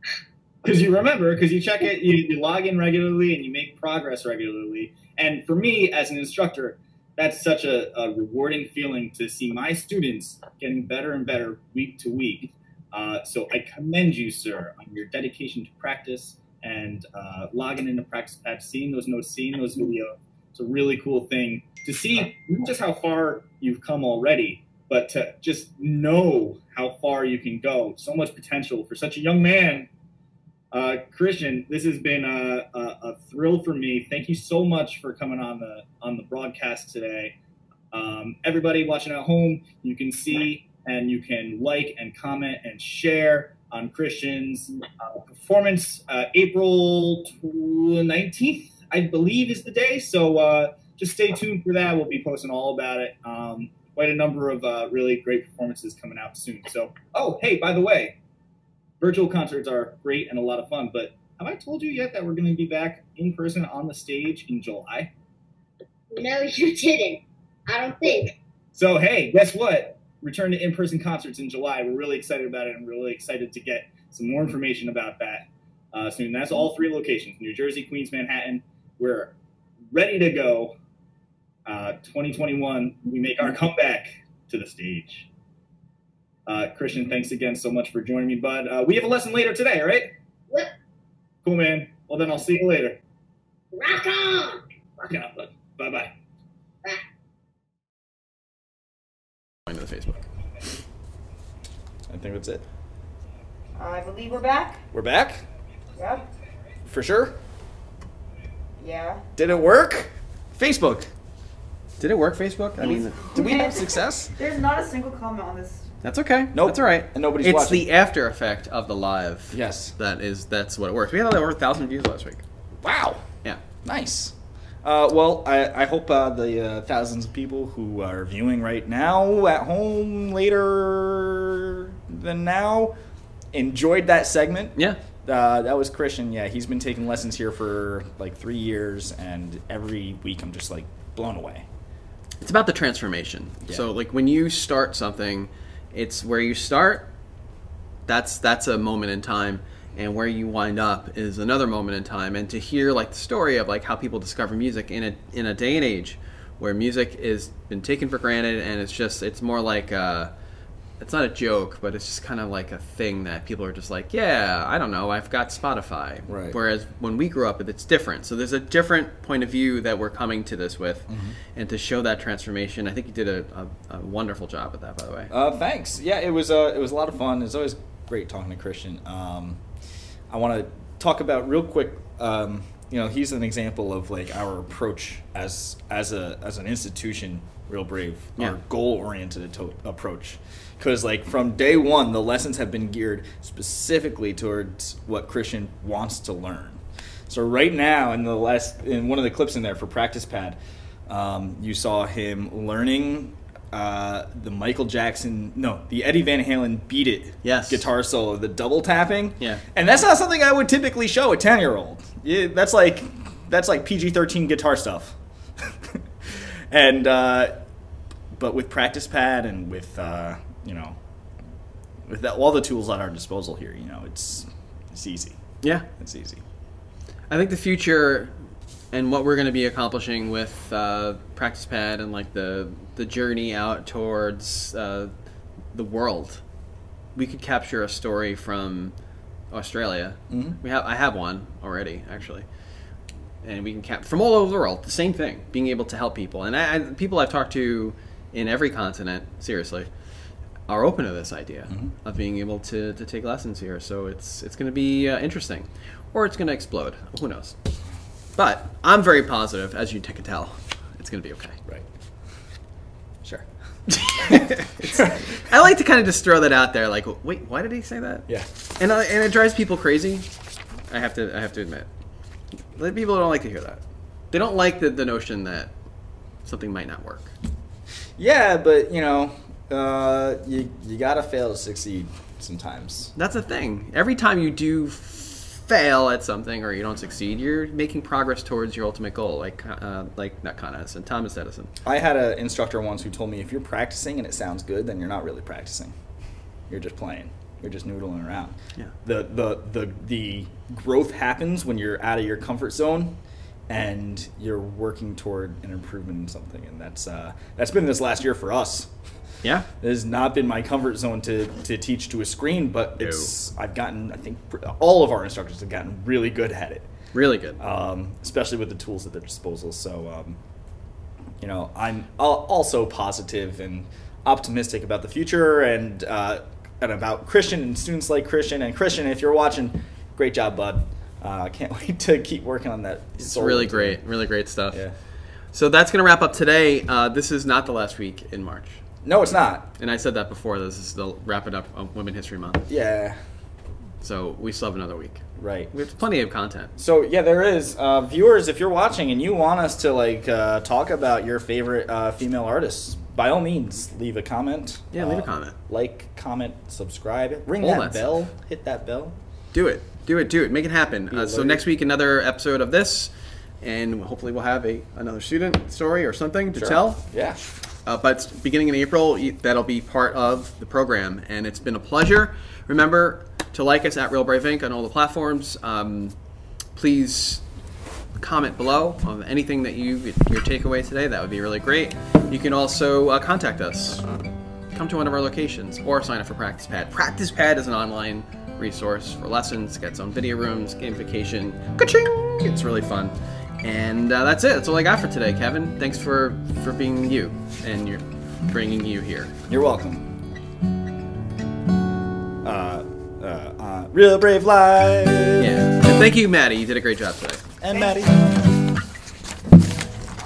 Because you remember, because you check it, you, you log in regularly, and you make progress regularly. And for me, as an instructor, that's such a, a rewarding feeling to see my students getting better and better week to week. Uh, so I commend you, sir, on your dedication to practice and uh, logging into practice pad, seeing those notes, seeing those videos. It's a really cool thing to see not just how far you've come already, but to just know how far you can go. So much potential for such a young man. Uh, Christian, this has been a, a, a thrill for me. Thank you so much for coming on the on the broadcast today. Um, everybody watching at home, you can see and you can like and comment and share on Christian's uh, performance. Uh, April tw- 19th, I believe, is the day. So uh, just stay tuned for that. We'll be posting all about it. Um, quite a number of uh, really great performances coming out soon. So, oh, hey, by the way, virtual concerts are great and a lot of fun, but have I told you yet that we're going to be back in person on the stage in July? No, you didn't. I don't think. So hey, guess what? Return to in-person concerts in July. We're really excited about it, and we're really excited to get some more information about that uh, soon. That's all three locations: New Jersey, Queens, Manhattan. We're ready to go. Uh, 2021, we make our comeback to the stage. Uh, Christian, thanks again so much for joining me, bud. Uh, we have a lesson later today, right? Yep. Cool, man. Well, then I'll see you later. Rock on! Rock out, bud. Bye bye. Into the Facebook. I think that's it. I believe we're back. We're back Yep. for sure. Yeah. Did it work? Facebook. Did it work, Facebook? I mean, Did we have success? There's not a single comment on this. that's okay. Nope. that's all right. And nobody's It's watching. the after effect of the live. Yes. that is that's what it works. We had over a thousand views last week. Wow. Yeah, Nice. Uh, well, I, I hope uh, the uh, thousands of people who are viewing right now at home later than now enjoyed that segment. yeah. Uh, that was Christian. Yeah, he's been taking lessons here for like three years, and every week I'm just like blown away. It's about the transformation. Yeah. So like when you start something, it's where you start. That's that's a moment in time, and where you wind up is another moment in time. And to hear like the story of like how people discover music in a in a day and age where music is been taken for granted, and it's just it's more like. Uh, it's not a joke, but it's just kind of like a thing that people are just like, yeah, I don't know, I've got Spotify. Right. Whereas when we grew up, it's different. So there's a different point of view that we're coming to this with, Mm-hmm. and to show that transformation, I think you did a, a, a wonderful job with that, by the way. Uh, thanks. Yeah, it was uh, it was a lot of fun. It's always great talking to Christian. Um, I want to talk about real quick. Um, you know, he's an example of like our approach as as a as an institution, real brave, Yeah. our goal oriented approach. Because like from day one, the lessons have been geared specifically towards what Christian wants to learn. So right now, in the last in one of the clips in there for practice pad, um, you saw him learning uh, the Michael Jackson, no, the Eddie Van Halen "Beat It" Yes. guitar solo, the double tapping. Yeah. and that's not something I would typically show a ten year old. That's like that's like PG thirteen guitar stuff. and uh, but with practice pad and with uh, you know with that, all the tools at our disposal here, you know, it's it's easy. yeah. It's easy. I think the future and what we're going to be accomplishing with uh, Practice Pad and like the the journey out towards uh, the world, we could capture a story from Australia. Mhm. We have I have one already actually, and we can cap from all over the world. The same thing, being able to help people and I, I, people I've talked to in every continent. Seriously. Are open to this idea of being able to, to take lessons here, so it's it's going to be uh, interesting, or it's going to explode. Who knows? But I'm very positive, as you can tell. It's going to be okay. Right. Sure. I like to kind of just throw that out there, like, wait, why did he say that? Yeah. And I, and it drives people crazy. I have to I have to admit, Like, people don't like to hear that. They don't like the, the notion that something might not work. Yeah, but you know, uh, you you gotta fail to succeed sometimes. That's a thing. Every time you do fail at something or you don't succeed, you're making progress towards your ultimate goal, like uh, like not Con Edison, Thomas Edison. I had an instructor once who told me if you're practicing and it sounds good, then you're not really practicing. You're just playing. You're just noodling around. Yeah. The the the the growth happens when you're out of your comfort zone and you're working toward an improvement in something and that's uh that's been this last year for us. Yeah. It has not been my comfort zone to, to teach to a screen, but No. it's I've gotten I think pr- all of our instructors have gotten really good at it, Really good. um, especially with the tools at their disposal. So, um, you know, I'm al- also positive and optimistic about the future and uh, and about Christian and students like Christian and Christian. If you're watching, great job, bud. Uh, I can't wait to keep working on that. It's really great. Really great stuff. Yeah. So that's going to wrap up today. Uh, this is not the last week in March. No, it's not. And I said that before. This is the wrap it up of Women History Month. Yeah. So we still have another week. Right. We have plenty of content. So yeah, there is uh, viewers. If you're watching and you want us to like uh, talk about your favorite uh, female artists, by all means, leave a comment. Yeah, leave a Uh, comment. Like, comment, subscribe, ring All that that bell, hit that bell. Do it. Do it. Do it. Make it happen. Be Uh, so alert. next week, another episode of this. And hopefully we'll have a another student story or something to Sure. tell. Yeah. Uh, but beginning in April, y- that'll be part of the program. And it's been a pleasure. Remember to like us at Real Brave Inc. on all the platforms. Um, please comment below on anything that you your takeaway today. That would be really great. You can also uh, contact us. Come to one of our locations or sign up for Practice Pad. Practice Pad is an online resource for lessons, got its own video rooms, gamification. Ka-ching! It's really fun. And uh, that's it. That's all I got for today, Kevin. Thanks for for being you and your bringing you here. You're welcome. Uh, uh, uh, real brave life. Yeah. And thank you, Maddie. You did a great job today. And Maddie. And